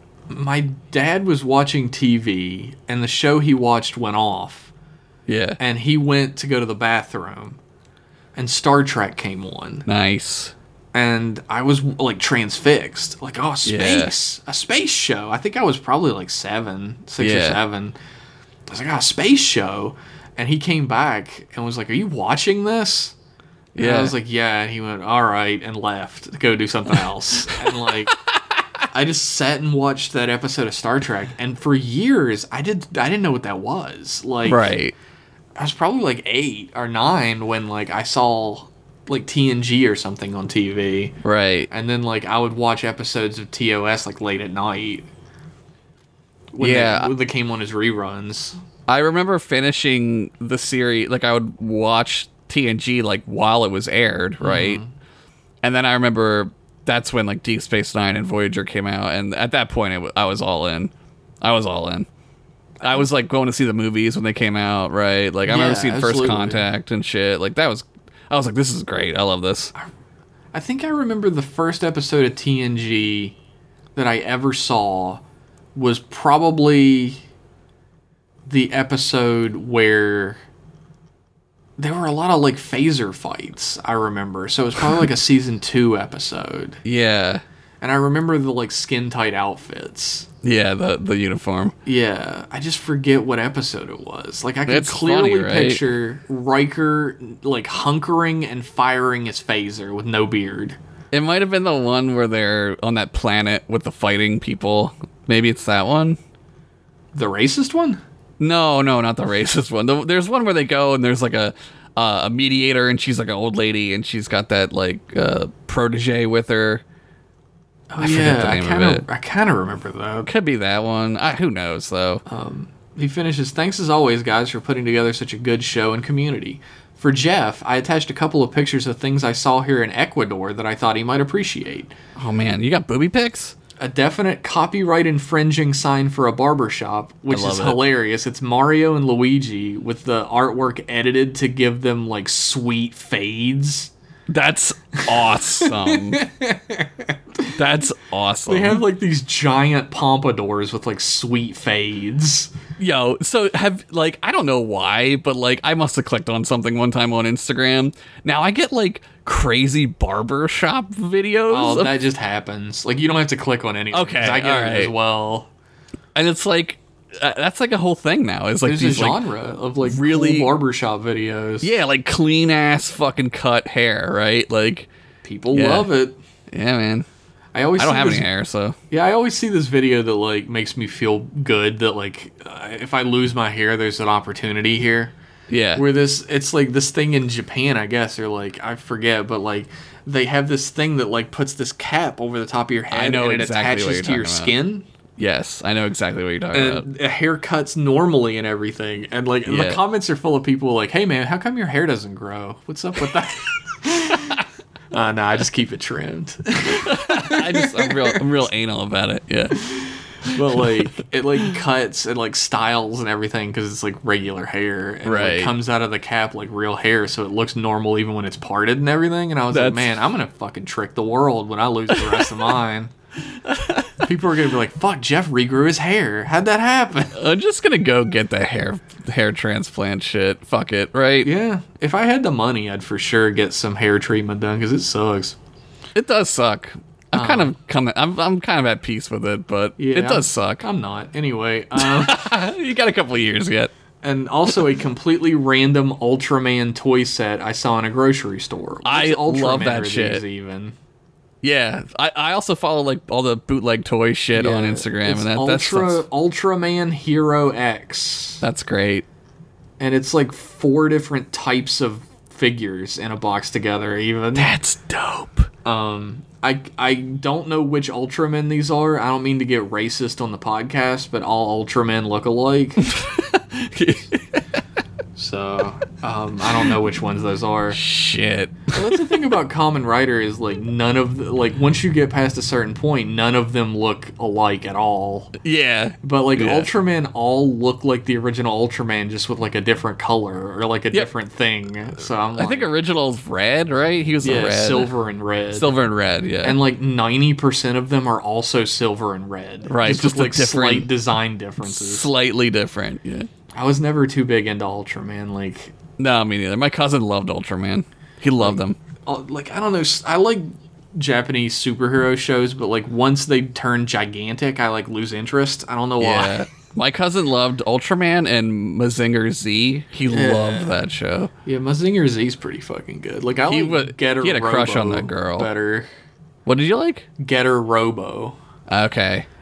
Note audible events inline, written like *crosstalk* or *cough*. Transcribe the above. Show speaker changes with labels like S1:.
S1: my dad was watching tv and the show he watched went off
S2: Yeah,
S1: and he went to go to the bathroom and star trek came on
S2: nice.
S1: and i was like transfixed like oh space a space show i think i was probably like seven six
S2: Yeah.
S1: or seven i was like oh a space show and he came back and was like are you watching this yeah and
S2: Yeah.
S1: i was like yeah and he went all right and left to go do something else and
S2: *laughs*
S1: like i just sat and watched that episode of star trek and for years i did i didn't know what that was like
S2: Right.
S1: I was probably like eight or nine when like I saw like TNG or something on TV,
S2: Right.
S1: and then like I would watch episodes of TOS like late at night. When
S2: Yeah.
S1: they, when they came on as reruns.
S2: I remember finishing the series. Like I would watch TNG like while it was aired,
S1: Mm-hmm.
S2: right? And then I remember that's when like Deep Space Nine and Voyager came out, and at that point, it w- I was all in. I was all in. I was like going to see the movies when they came out, right? Like I
S1: Yeah,
S2: remember seeing
S1: absolutely.
S2: First Contact and shit. Like that was, I was like, this is great. I love this.
S1: I think I remember the first episode of TNG that I ever saw was probably the episode where there were a lot of like phaser fights. I remember, so it was probably like a season two episode.
S2: Yeah,
S1: And I remember the like skin tight outfits.
S2: yeah. The the uniform.
S1: Yeah, I just forget what episode it was. Like I could
S2: That's
S1: clearly
S2: funny, right?
S1: picture Riker like hunkering and firing his phaser with no beard.
S2: It might have been the one where they're on that planet with the fighting people. Maybe it's that one.
S1: The racist one?
S2: No, no, not the *laughs* racist one. The, there's one where they go and there's like a uh, a mediator and she's like an old lady and she's got that like uh, protege with her.
S1: Oh,
S2: forget the
S1: I
S2: name of
S1: kind
S2: it.
S1: of I kind of remember that.
S2: Could be that one. I, who knows though?
S1: He finishes, "Thanks as always, guys, for putting together such a good show and community." For Jeff, I attached a couple of pictures of things I saw here in Ecuador that I thought he might appreciate.
S2: oh man, you got booby pics?
S1: a definite copyright infringing sign for a barber shop, which
S2: love
S1: is
S2: it.
S1: hilarious. It's Mario and Luigi with the artwork edited to give them like sweet fades.
S2: That's *laughs* awesome. That's awesome.
S1: They have like these giant pompadours with like sweet fades.
S2: Yo, so have like I don't know why, but like I must have clicked on something one time on Instagram. Now I get like crazy barber shop videos,
S1: Oh,
S2: of-
S1: that just happens. Like you don't have to click on anything. 'cause
S2: Okay,
S1: I get it
S2: alright.
S1: as well.
S2: and it's like uh, that's like a whole thing now. It's like
S1: There's a
S2: these like
S1: genre of like really
S2: really-
S1: cool barbershop videos.
S2: yeah, like clean ass fucking cut hair, right? Like
S1: people
S2: Yeah.
S1: love it.
S2: yeah, man.
S1: I always
S2: I don't
S1: see
S2: have
S1: this
S2: any hair, so
S1: Yeah, I always see this video that like makes me feel good that like uh, if I lose my hair, there's an opportunity here.
S2: yeah.
S1: Where this, it's like this thing in Japan, I guess, or like I forget, but like they have this thing that like puts this cap over the top of your head
S2: know
S1: and
S2: exactly
S1: it
S2: what
S1: attaches
S2: you're
S1: to your
S2: talking about.
S1: skin.
S2: yes, I know exactly what you're talking about.
S1: And haircuts normally and everything, and like and the
S2: Yeah.
S1: comments are full of people like, "Hey man, how come your hair doesn't grow? What's up with that?"
S2: *laughs*
S1: *laughs* uh, no, I just keep it trimmed.
S2: I just I'm real I'm real anal about it.
S1: *laughs*
S2: Yeah.
S1: but like it like cuts and like styles and everything because it's like regular hair and
S2: Right.
S1: like comes out of the cap like real hair so it looks normal even when it's parted and everything and i was like
S2: That's-
S1: man i'm gonna fucking trick the world when i lose the rest of
S2: *laughs*
S1: mine people are gonna be like fuck jeff regrew his hair how'd that happen
S2: I'm just gonna go get the hair hair transplant shit. Fuck it, right?
S1: yeah if i had the money i'd for sure get some hair treatment done because it sucks
S2: It does suck. I'm kind of coming. I'm I'm kind of at peace with it, but
S1: Uh-huh. Yeah,
S2: it does
S1: I'm-
S2: suck.
S1: i'm not anyway um
S2: *laughs* you got a couple of years yet.
S1: and also a completely random Ultraman toy set I saw in a grocery store.
S2: I
S1: Which Ultraman
S2: love that
S1: are these
S2: shit.
S1: Even
S2: Yeah, I, I also follow like all the bootleg toy shit on
S1: Yeah,
S2: Instagram, and
S1: it's
S2: that
S1: Ultra
S2: that's
S1: Ultraman Hero X,
S2: that's great.
S1: and it's like four different types of figures in a box together. Even
S2: That's dope.
S1: um, I I don't know which Ultraman these are. I don't mean to get racist on the podcast, but all Ultraman look
S2: *laughs*
S1: alike. so um, I don't know which ones those are.
S2: shit. *laughs*
S1: Well, that's the thing about Common Rider is like none of the, like once you get past a certain point, none of them look alike at all.
S2: Yeah.
S1: But like
S2: Yeah.
S1: Ultraman, all look like the original Ultraman, just with like a different color or like a different thing. So I'm like,
S2: I think original's red, right? He was a
S1: yeah,
S2: red,
S1: silver and red,
S2: silver and red. Yeah.
S1: and like ninety percent of them are also silver and red.
S2: Right,
S1: just
S2: just a
S1: with, like slight
S2: different-
S1: design differences.
S2: slightly different. Yeah.
S1: I was never too big into Ultraman. Like
S2: No, me neither. My cousin loved Ultraman. He loved them.
S1: Oh, like I don't know. s- I like Japanese superhero shows, but like once they turn gigantic, I like lose interest. I don't know
S2: Yeah.
S1: why.
S2: My cousin loved Ultraman and Mazinger Z. He loved that show.
S1: *laughs* Yeah, Mazinger Z's pretty fucking good. Like I
S2: He
S1: like
S2: wa-
S1: Getter
S2: he had a crush
S1: Robo
S2: on that girl.
S1: Better
S2: What did you like?
S1: Getter Robo.
S2: Okay.